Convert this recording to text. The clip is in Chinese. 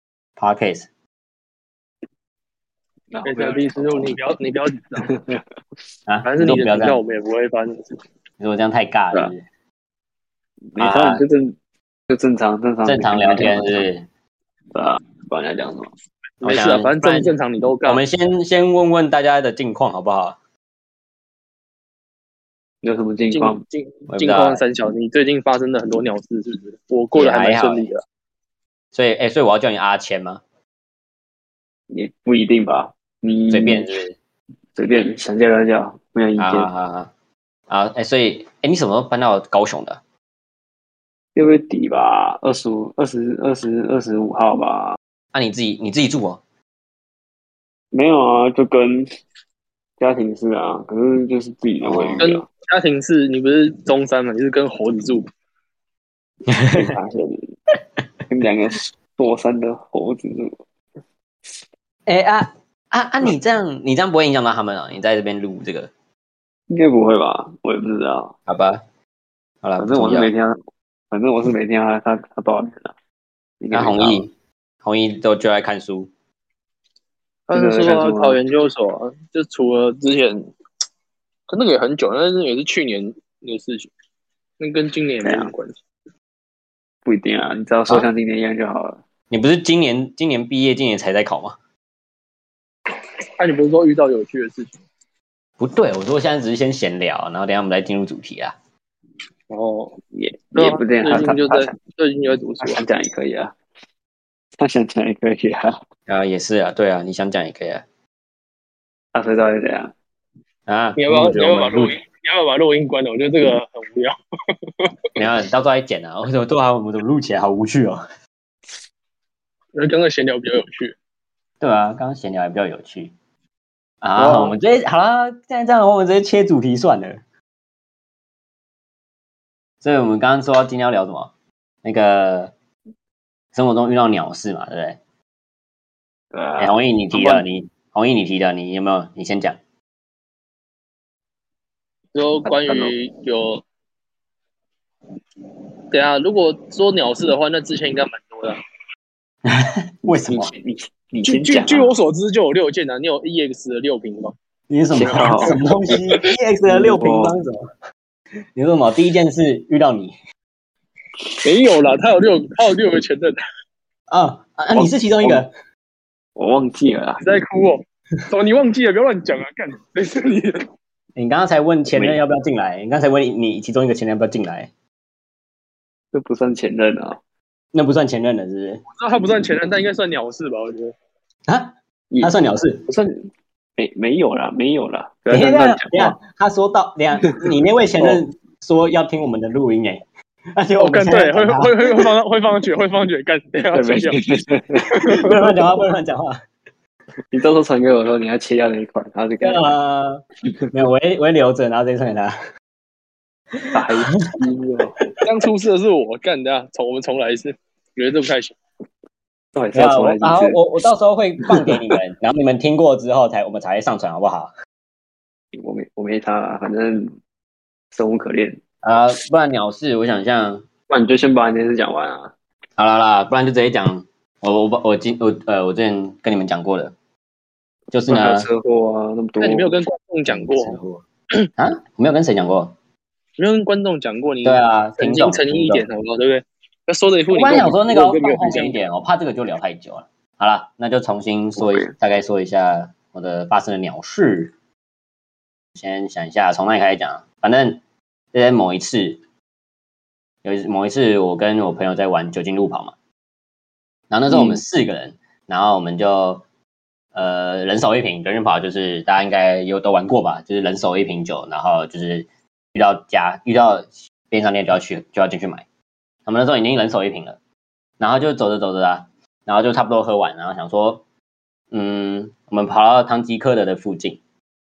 podcast，那对不要小弟，师傅，你你不要你不要紧张，啊，反正你都是你不的要这股票，样我，们也不会翻。你你说我这样太尬了是不是看，我们就正就正常正常啊正常聊天是不是？啊对啊，管人家讲什么。我没想事啊，反正不然正正常你都干。我们先先问问大家的近况好不好？有什么近近况？近我也不知近道况三小，你最近发生了很多鸟事，是不是？我过得还蛮顺利的，所以，哎、所以我要叫你阿谦吗？也不一定吧。你随便是不是？随便想叫就叫，没有意啊见。啊啊！啊，哎、所以，哎、你什么时候搬到高雄的？六月底吧，二十五、二十二、十二十五号吧。啊，你自己你自己住哦？没有啊，就跟家庭是啊，可是就是自己的卫哦跟浴啊，家庭是你不是中山嘛，你是跟猴子住，被发现了跟两个多山的猴子住。哎、啊啊啊！你这样你这样不会影响到他们啊？你在这边录这个，应该不会吧？我也不知道，好吧？好了，反正我是没。每天，反正我是每天他他他多少年了？应该那没弘差吧毅，弘毅都就爱看书，他真嗯是的在说看要书吗考研究所啊，就除了之前，可那个也很久，但是也是去年的事情，那跟今年也没什么关系。不一定啊，你只要说像今年一样就好了。你不是今年今年毕业，今年才在考吗？那你不是说遇到有趣的事情？不对，我说现在只是先闲聊，然后等一下我们再进入主题啊。哦然后也也啊不这样，他最他近就他在想最近就在读书他 啊想，讲也可以啊， 他想讲也可以啊。啊，也是啊，对啊，你想讲也可以啊。他所以到底怎样？啊，你要不要我觉得你要我不要把们录音你要不要把录音关了？我觉得这个很无聊。你要到时候再剪啊。 我怎么都好，我们怎么录起来好无趣哦？ 我觉得刚刚闲聊比较有趣。对啊，刚刚闲聊也比较有趣啊。哦我们直接好了，现在这样的话，我们直接切主题算了。所以我们刚刚说今天要聊什么？那个生活中遇到鸟事嘛，对不对？对哎、啊，弘毅你提好的，吧你弘毅你提的，你有没有？你先讲。说关于有，对啊，如果说鸟事的话，那之前应该蛮多的啊。为什你么？你你据先据讲啊。据我所知，就有六件啊。你有 EX 的六瓶吗？你是什么先讲 什么 东西？EX 的六平哦方是什么？你说什么？第一件事遇到你没有啦，他有六，他有六个前任，你啊啊！哦你是其中一个我忘记了啊，在哭哦。什么？你忘记了？不要乱讲啊！干，没事你。你刚刚才问前任没要不要进来，你刚才问你其中一个前任要不要进来，这不算前任啊，那不算前任了，是不是？我知道他不算前任，但应该算鸟事吧？我觉得。啊，也他算鸟事。不算没没有啦，没有啦，不要等一下，乱乱等一讲话。哦下，他说到，等一下，你那位前任说要听我们的录音哎，而且我哦干们现在对，讲 会他会会会放上会放上去，会放上去。干，等一下对，睡没觉。 事。 不能乱讲话，不能乱讲话。 你到时候传给我说你要切掉那一块，然后就给他 呃，没有，我会我会留着，然后再送给他。打一击哦。刚出事的是我，干等一下重我们重来一次。我觉得这不太行。到底是对要啊，重我来几然后次？我我到时候会放给你们， 然后你们听过之后才我们才会上传，好不好？我没我没他啊啦，反正生无可恋。啊、不然鸟事，我想一下，那你就先把你那事讲完啊。好啦啦，不然就直接讲，我我把我今我呃我之前跟你们讲过的，就是还有呢，车祸啊，那么多。那你没有跟观众讲过？车祸啊，我没有跟谁讲过？你没有跟观众讲过？你对啊，曾听经众诚意听一众点，好不好？对不对？那说的一副我你本来想说那个要跟我放很后面像一。点，我怕这个就聊太久了。好了，那就重新说一 OK 大概说一下我的发生的鸟事。先想一下，从哪里开始讲？反正就在某一次，有一某一次我跟我朋友在玩酒精路跑嘛，然后那时候我们嗯四个人，然后我们就呃人手一瓶酒精跑，就是大家应该有都玩过吧，就是人手一瓶酒，然后就是遇到家遇到便利商店就要去就要进去买，我们那时候已经人手一瓶了，然后就走着走着啊，然后就差不多喝完，然后想说，嗯，我们跑到唐吉诃德的附近，